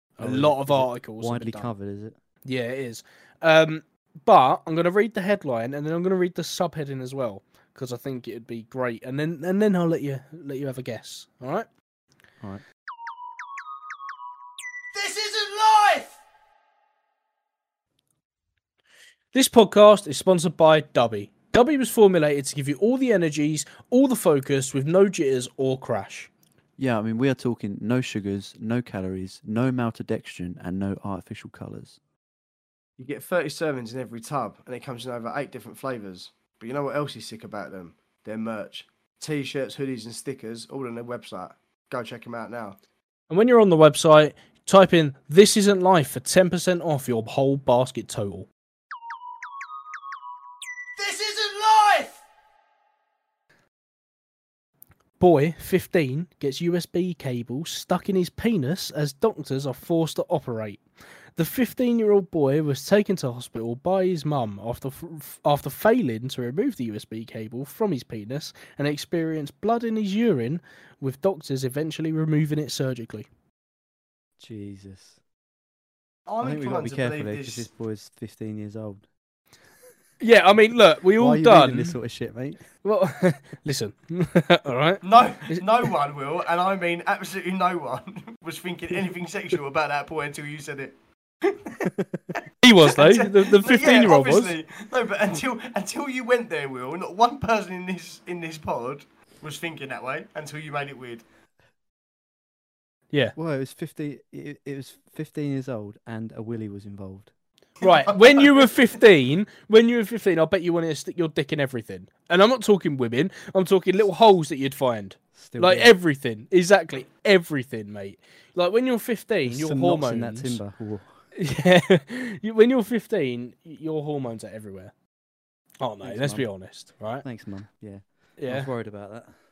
a Oh, is it- lot of is it articles, have been widely done. covered, is it? Yeah, it is. Um, but I'm gonna read the headline and then I'm gonna read the subheading as well because I think it'd be great. And then and then I'll let you let you have a guess. All right. All right. This isn't life! This podcast is sponsored by Dubby. Dubby was formulated to give you all the energies, all the focus, with no jitters or crash. Yeah, I mean, we are talking no sugars, no calories, no maltodextrin, and no artificial colours. You get 30 servings in every tub, and it comes in over eight different flavours. But you know what else is sick about them? Their merch. T shirts, hoodies, and stickers, all on their website. Go check them out now. And when you're on the website, type in "This Isn't Life" for 10% off your whole basket total. This isn't life! Boy 15 gets USB cable stuck in his penis as doctors are forced to operate. The 15 year old boy was taken to hospital by his mum after, f- after failing to remove the USB cable from his penis and experienced blood in his urine, with doctors eventually removing it surgically. Jesus. I'm I think we've got inclined to be to careful believe here because this. this boy's 15 years old. Yeah, I mean, look, we Why are all you reading done. this sort of shit, mate? Well, listen, all right. No, Is it- no one will, and I mean absolutely no one was thinking anything sexual about that boy until you said it. He was though. Until- The No, yeah, 15 year old was. obviously. No, but until until you went there, Will, not one person in this in this pod was thinking that way until you made it weird. Yeah. Well, it was 15. It, it was 15 years old, and a willy was involved. Right, when you were 15, when you were 15, I bet you wanted to stick your dick in everything. And I'm not talking women, I'm talking little holes that you'd find. Still, like there. everything, exactly, everything, mate. Like when you're 15, There's your some knots hormones. in that timber. Whoa. Yeah. you- when you're 15, y- your hormones are everywhere. Oh, no, Thanks, let's Mum. be honest, right? Thanks, mum. Yeah. I Yeah. was worried about